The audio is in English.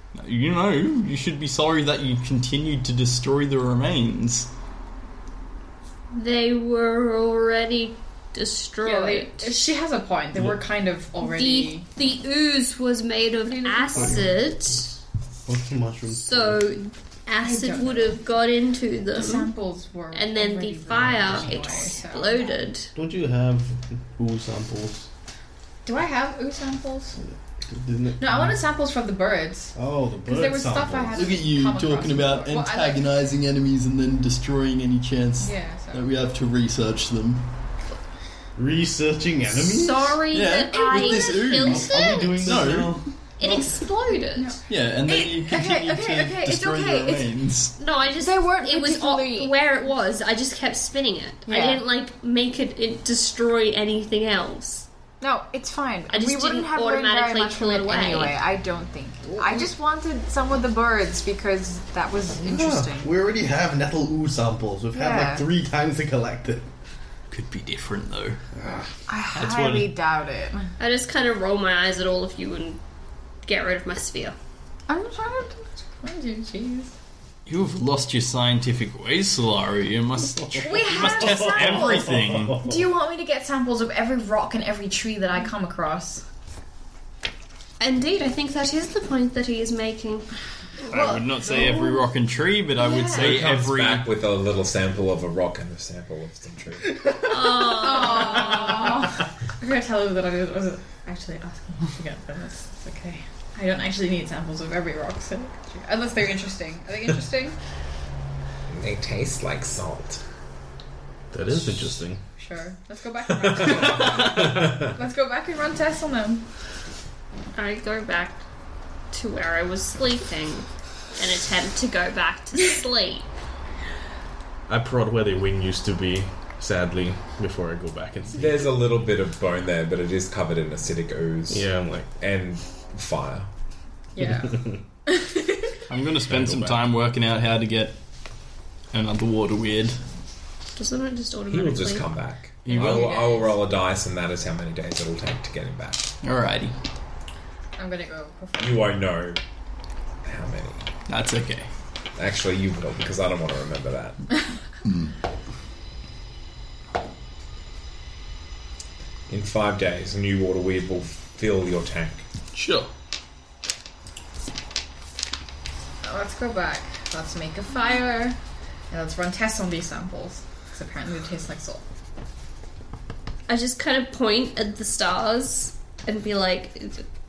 You know, you should be sorry that you continued to destroy the remains. They were already destroyed. She has a point. They were kind of the, already. the ooze was made of acid, What's the mushroom? so I acid don't would have got into The them, samples were. and then the already fire there anyway, so- exploded. Don't you have ooh samples? Do I have ooh samples? Didn't it? No, I wanted samples from the birds. Oh, the bird Because there was samples. stuff I had. Look at you come across talking about before. Well, I like- antagonizing enemies and then destroying any chance Yeah, so. that we have to research them. Researching enemies? Sorry Yeah, that I with this ooze. Are killed we it. doing this No. now? It exploded. Yeah, and then It- you okay, continue okay, to okay, it's destroy okay, the it's- remains. No, I just They weren't It was all, particularly- where it was. I just kept spinning it. I Yeah. didn't like make it, it destroy anything else. No, it's fine. I just we wouldn't didn't have learned very automatically much kill from it it away. anyway. I don't think. I just wanted some of the birds because that was interesting. we already have nettle ooh samples. We've had Yeah. like three times to collect it. Could be different though. I That's highly doubt it. I just kind of roll my eyes at all of you and get rid of my sphere. I'm not trying to. Jeez. You've lost your scientific ways, Solari. You must We have test everything. Do you want me to get samples of every rock and every tree that I come across? Indeed, I think that is the point that he is making. I would not say every rock and tree, but I would say He comes every back with a little sample of a rock and a sample of some tree. I'm gonna tell her that I wasn't actually asking you to get them. It's, it's okay. I don't actually need samples of every rock, so unless they're interesting. Are they interesting? They taste like salt. That is interesting. sure. Let's go back. And run Let's go back and run tests on them. I go back to where I was sleeping and attempt to go back to sleep. I prod where the wing used to be, sadly, before I go back and see. There's a little bit of bone there, but it is covered in acidic ooze Yeah, I'm like, and fire. Yeah. I'm going to spend some time working out how to get an underwater weird. Doesn't it just automatically? He will just come back. He I, will. will, I will roll a dice, and that is how many days it'll take to get him back. Alrighty, I'm gonna go. You won't know how many. that's okay. Actually, you will, because I don't want to remember that. Hmm. In five days, a new water weird will fill your tank. Sure. Let's go back. Let's make a fire. And let's run tests on these samples. Because apparently they taste like salt. I just kind of point at the stars and be like,